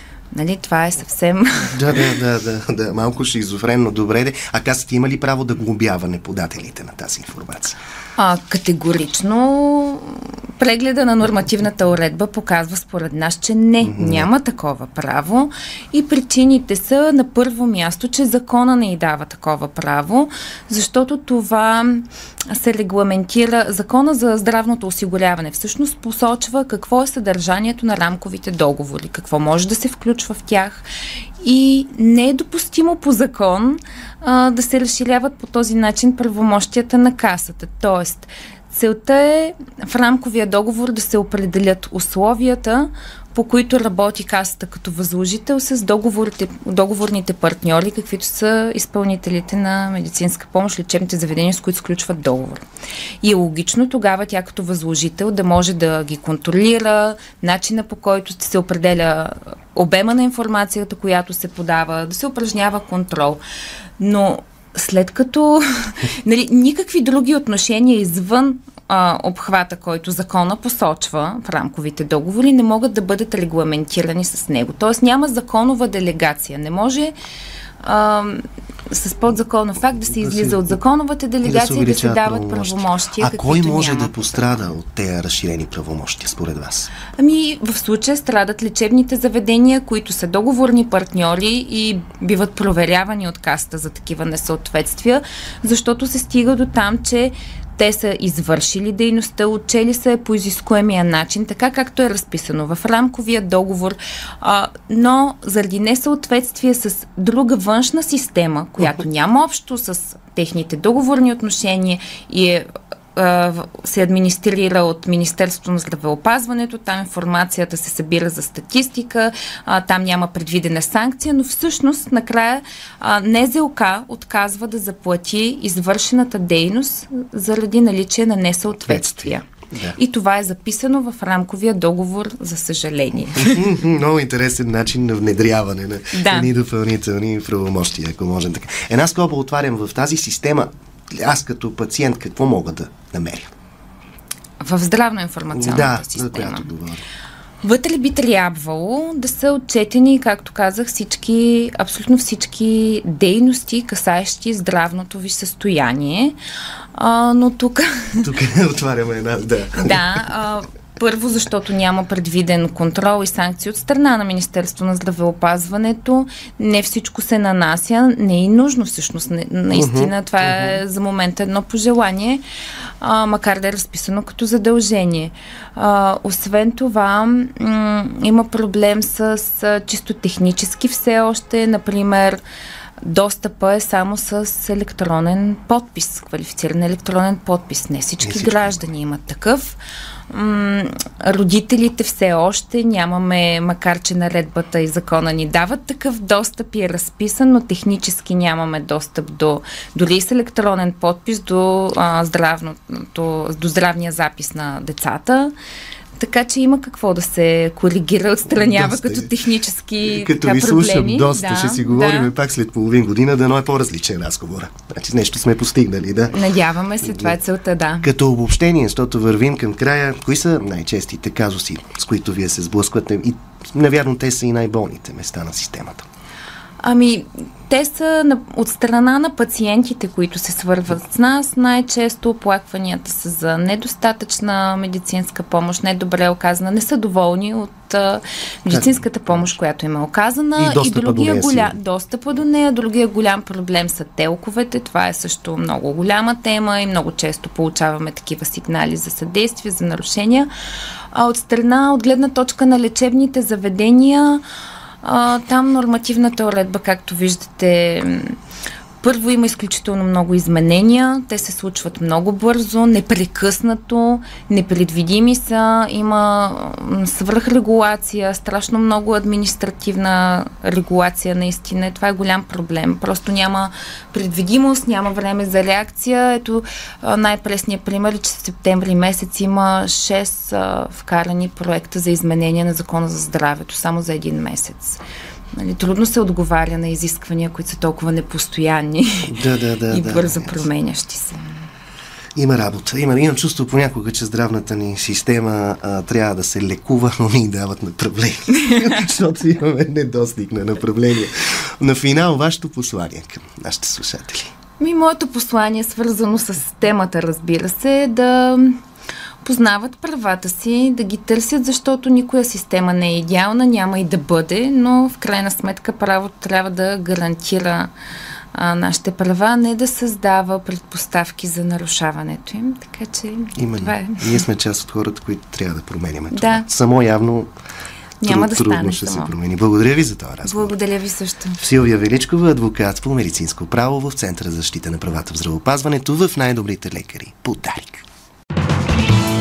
Нали, това е съвсем... Да, да, да, да, да, малко шизофренно. Добре, де. А касата има ли право да глобява неподателите на тази информация? А, категорично прегледа на нормативната уредба показва според нас, че не, mm-hmm. няма такова право и причините са на първо място, че закона не й дава такова право, защото това се регламентира, закона за здравното осигуряване всъщност посочва какво е съдържанието на рамковите договори, какво може да се включва в тях и не е допустимо по закон а, да се разширяват по този начин правомощията на касата. Тоест, целта е в рамковия договор да се определят условията, по които работи касата като възложител с договорните партньори, каквито са изпълнителите на медицинска помощ, лечебните заведения, с които сключват договор. И е логично тогава тя като възложител да може да ги контролира, начина по който се определя обема на информацията, която се подава, да се упражнява контрол. Но след като нали, никакви други отношения извън а, обхвата, който закона посочва в рамковите договори, не могат да бъдат регламентирани с него. Тоест няма законова делегация. Не може а, с подзаконов факт да се излиза от законовата делегация и да да се дават правомощия. А кой може няма. да пострада от тези разширени правомощия, според вас? Ами, в случая страдат лечебните заведения, които са договорни партньори и биват проверявани от каста за такива несъответствия, защото се стига до там, че те са извършили дейността, отчели се по изискуемия начин, така както е разписано в рамковия договор, а, но заради несъответствие с друга външна система, която няма общо с техните договорни отношения и е се администрира от Министерството на здравеопазването, там информацията се събира за статистика, там няма предвидена санкция, но всъщност накрая а, НЗОК отказва да заплати извършената дейност заради наличие на несъответствия. Да. И това е записано в рамковия договор, за съжаление. Много интересен начин на внедряване на да. допълнителни правомощия, ако можем така. Една скоба отварям в тази система аз като пациент какво мога да намеря? В здравно-информационната да, система. Да, Вътре би трябвало да са отчетени, както казах, всички, абсолютно всички дейности, касаещи здравното ви състояние. А, но тук... Тук отваряме една, да. Да, а, първо, защото няма предвиден контрол и санкции от страна на Министерство на здравеопазването. Не всичко се нанася. Не е и нужно всъщност. Не, наистина, uh-huh, това uh-huh. е за момента едно пожелание, а, макар да е разписано като задължение. А, освен това, м- има проблем с, с чисто технически все още. Например, Достъпа е само с електронен подпис, квалифициран електронен подпис. Не всички, Не всички. граждани имат такъв. М- родителите все още нямаме, макар че наредбата и закона ни дават такъв достъп и е разписан, но технически нямаме достъп до, дори с електронен подпис до, а, здравното, до здравния запис на децата. Така че има какво да се коригира, отстранява доста, като технически Като така, ви проблеми. слушам доста, да, ще си говорим да. пак след половин година, да но е по-различен разговор. Значи нещо сме постигнали, да? Надяваме се, това е целта, да. Като обобщение, защото вървим към края, кои са най-честите казуси, с които вие се сблъсквате и навярно те са и най-болните места на системата? Ами, те са на, от страна на пациентите, които се свързват с нас. Най-често оплакванията са за недостатъчна медицинска помощ, недобре оказана, не са доволни от а, медицинската помощ, която им е оказана. И, и другия до голям, достъпа до нея. Другия голям проблем са телковете. Това е също много голяма тема и много често получаваме такива сигнали за съдействие, за нарушения. А от страна, от гледна точка на лечебните заведения, там нормативната уредба, както виждате, Първо има изключително много изменения, те се случват много бързо, непрекъснато, непредвидими са, има свръхрегулация, страшно много административна регулация наистина. Това е голям проблем. Просто няма предвидимост, няма време за реакция. Ето най-пресният пример е, че в септември месец има 6 вкарани проекта за изменение на закона за здравето, само за един месец. Нали, трудно се отговаря на изисквания, които са толкова непостоянни да, да, да, и бързо да, променящи се. Има работа. Има, имам чувство понякога, че здравната ни система а, трябва да се лекува, но ни дават направление. Защото имаме недостиг на направление. На финал, вашето послание към нашите слушатели. Ми, моето послание, свързано с темата, разбира се, е да познават правата си, да ги търсят, защото никоя система не е идеална, няма и да бъде, но в крайна сметка правото трябва да гарантира а, нашите права, не да създава предпоставки за нарушаването им. Така че Именно. това е. Ние сме част от хората, които трябва да променяме да. това. Само явно няма труд, да трудно ще само. се промени. Благодаря ви за това разговор. Благодаря ви също. Силвия Величкова, адвокат по медицинско право в Центъра за защита на правата в здравеопазването в най-добрите лекари. Подарик.